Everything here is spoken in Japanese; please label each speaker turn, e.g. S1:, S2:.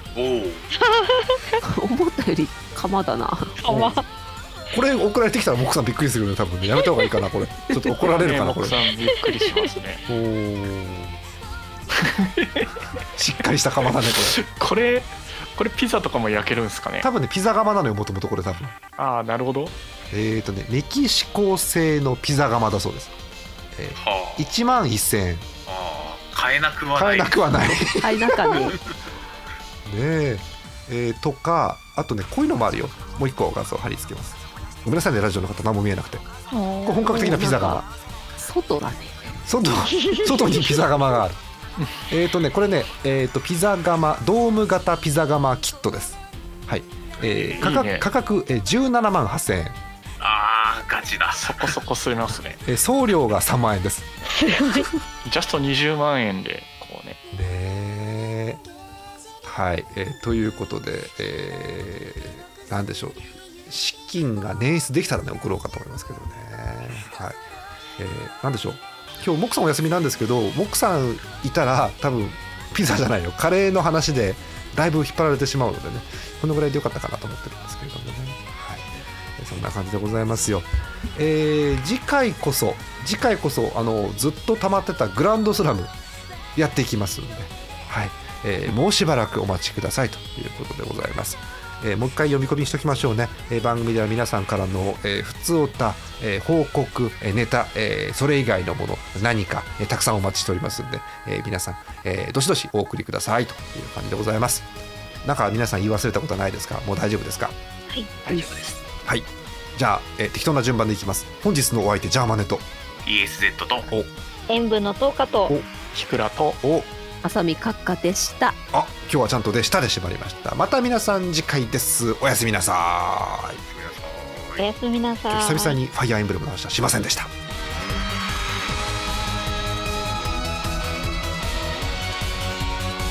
S1: おお
S2: 思ったより釜だな
S3: 釜
S4: これ送られてきたら僕さんびっくりするよね多分ねやめた方がいいかなこれちょっと怒られるかな
S5: ね
S4: これ
S5: 奥さんびっくりしますね
S4: おーしっかりした釜だねこれ
S5: これこれピザとかも焼けるんですかね
S4: 多分ねピザ窯なのよもともとこれ多分
S5: ああなるほど
S4: えっ、ー、とねメキシコ製のピザ窯だそうです
S1: はあ
S4: 1万1000円
S1: ああ買えなくはな
S4: 買
S1: い
S4: えなくはないね
S2: はいなんかね
S4: ええーとかあとねこういうのもあるよもう一個画像貼り付けますごめんなさいねラジオの方何も見えなくてこれ本格的なピザ
S2: なん
S4: 窯
S2: か外だね
S4: 外外にピザ窯があるえっとねこれねえっ、とピザ窯ドーム型ピザ窯キットですはい、えー価格
S5: いいね
S4: 価格、えー、17万8000円
S1: ああガチだ
S5: そこそこすりますね
S4: えー送料が3万円です
S5: ジャスト20万円でこうね
S4: ねえはい、えーということで、えー、なんでしょう資金が捻出できたらね送ろうかと思いますけどねはい、えー、なんでしょう今日モクさんお休みなんですけどモクさんいたら多分ピザじゃないよカレーの話でだいぶ引っ張られてしまうのでねこのぐらいでよかったかなと思ってるんですけれどもね、はい、えーそんな感じでございますよえー次回こそ次回こそあのずっと溜まってたグランドスラムやっていきますので、はいえーもうしばらくお待ちくださいということでございます。えーもう一回読み込みしときましょうね、えー番組では皆さんからの、えー、普通おた、えー報告、えーネタ、えーそれ以外のもの何か、えーたくさんお待ちしておりますんで、えー皆さん、えーどしどしお送りくださいという感じでございますなんか皆さん言い忘れたことはないですかもう大丈夫ですか
S5: 大丈夫です
S4: はいじゃあ、えー適当な順番でいきます本日のお相手ジャーマネと
S1: ESZ と
S3: 塩分の10日と
S5: ひくらと
S4: お
S2: 浅見閣下でした
S4: あ今日はちゃんとで下で縛りましたまた皆さん次回ですおやすみなさい
S1: 皆さん
S3: おやすみなさ
S4: 久
S3: い
S4: 々にファイアーエンブレムの話はしませんでした